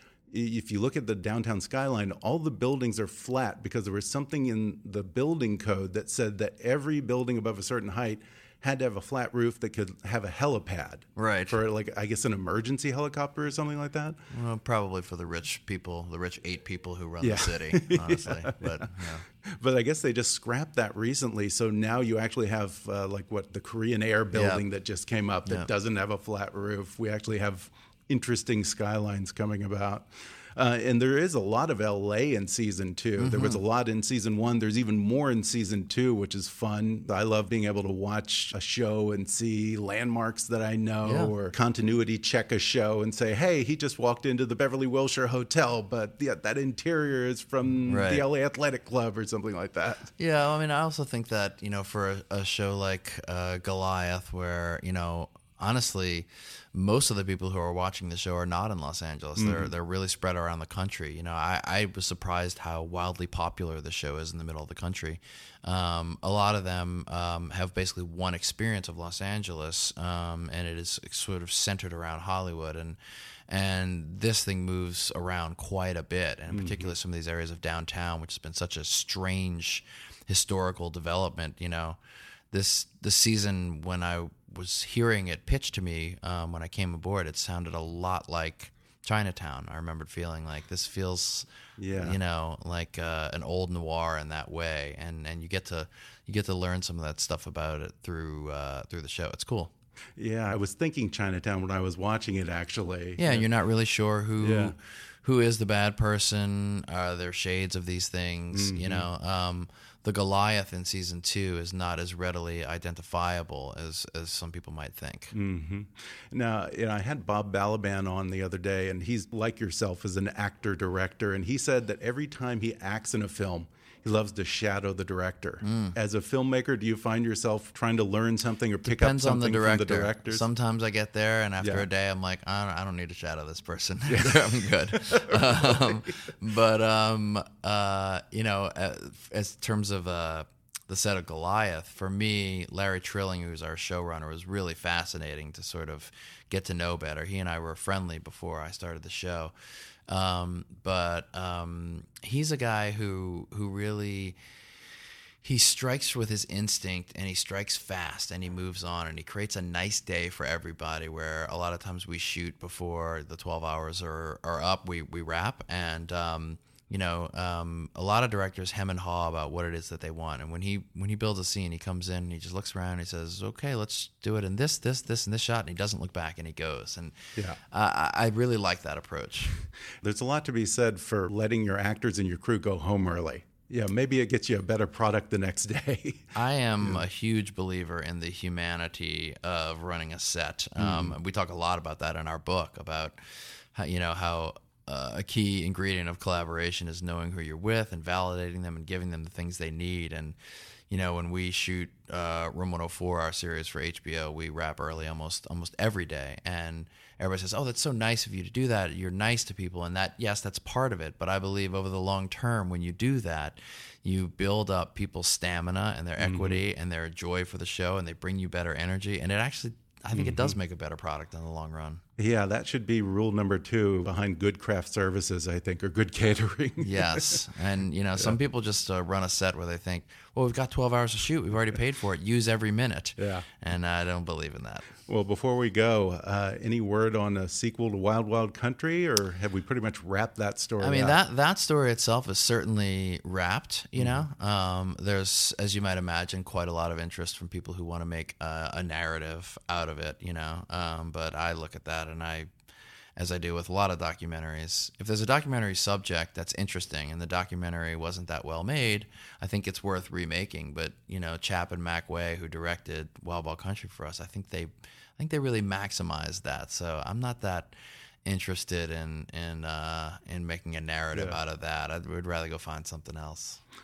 if you look at the downtown skyline, all the buildings are flat because there was something in the building code that said that every building above a certain height had to have a flat roof that could have a helipad. Right. For like I guess an emergency helicopter or something like that. Well, probably for the rich people, the rich eight people who run Yeah. the city, honestly. But yeah. But I guess they just scrapped that recently. So now you actually have uh, like what the Korean Air building that just came up that Yeah. doesn't have a flat roof. We actually have interesting skylines coming about. Uh, and there is a lot of LA in season 2 There was a Mm-hmm. lot in season one. There's even more in season two, which is fun. I love being able to watch a show and see landmarks that I know Yeah. or continuity check a show and say, hey, he just walked into the Beverly Wilshire Hotel, but yeah, that interior is from Right. the LA Athletic Club or something like that. Yeah, I mean, I also think that you know, for a, a show like uh, Goliath, where you know, honestly, most of the people who are watching the show are not in Los Angeles. They're they're really spread around the country. You know, I, I was surprised how wildly popular the show is in the middle of the country. Um, a lot of them um, have basically one experience of Los Angeles, um, and it is sort of centered around Hollywood and. And this thing moves around quite a bit, and in particular, some of these areas of downtown, which has been such a strange historical development. You know, this this season when I was hearing it pitched to me um, when I came aboard, it sounded a lot like Chinatown. I remembered feeling like this feels, Yeah. you know, like uh, an old noir in that way, and and you get to you get to learn some of that stuff about it through uh, through the show. It's cool. Yeah, I was thinking Chinatown when I was watching it actually. Yeah, you're not really sure who Yeah. who is the bad person. Are there shades of these things? You know, um, the Goliath in season two is not as readily identifiable as as some people might think. hmm Now, you know, I had Bob Balaban on the other day, and he's like yourself as an actor director, and he said that every time he acts in a film, he loves to shadow the director. Mm. As a filmmaker, do you find yourself trying to learn something or pick Depends up on the something from the directors? Sometimes I get there, and after Yeah. a day, I'm like, I don't, I don't need to shadow this person. I'm good. um, but um, uh, you know, uh, as terms of uh, the set of Goliath, for me, Larry Trilling, who's our showrunner, was really fascinating to sort of get to know better. He and I were friendly before I started the show. Um, but um, he's a guy who who really he strikes with his instinct and he strikes fast and he moves on and he creates a nice day for everybody where a lot of times we shoot before the 12 hours are, are up. We, we wrap and um, you know um, a lot of directors hem and haw about what it is that they want and when he when he builds a scene he comes in and he just looks around and he says okay let's do it in this this this and this shot and he doesn't look back and he goes and Yeah. I, I really like that approach There's a lot to be said for letting your actors and your crew go home early. Yeah, maybe it gets you a better product the next day. I am a huge believer in the humanity of running a set. Um, we talk a lot about that in our book about how you know how uh, a key ingredient of collaboration is knowing who you're with and validating them and giving them the things they need. And you know, when we shoot uh, Room 104, our series for HBO, we wrap early almost almost every day, and everybody says, "Oh, that's so nice of you to do that. You're nice to people," and that yes, that's part of it. But I believe over the long term, when you do that, you build up people's stamina and their equity and their joy for the show, and they bring you better energy, and it actually. I think it does make a better product in the long run. Yeah, that should be rule number two behind good craft services, I think, or good catering. Yes, and you know, some people just uh, run a set where they think, "Well, we've got 12 hours to shoot. We've already paid for it. Use every minute." Yeah. and I don't believe in that. Well, before we go, uh, any word on a sequel to Wild Wild Country, or have we pretty much wrapped that story? I mean up? that that story itself is certainly wrapped. You know, um, there's as you might imagine quite a lot of interest from people who want to make uh, a narrative out of it. You know, um, but I look at that and I as I do with a lot of documentaries. If there's a documentary subject that's interesting and the documentary wasn't that well made, I think it's worth remaking. But you know, Chapman and Maclain Way, who directed Wild Wild Country for us, I think they, I think they really maximized that. So I'm not that interested in in uh, in making a narrative yeah. out of that. I would rather go find something else.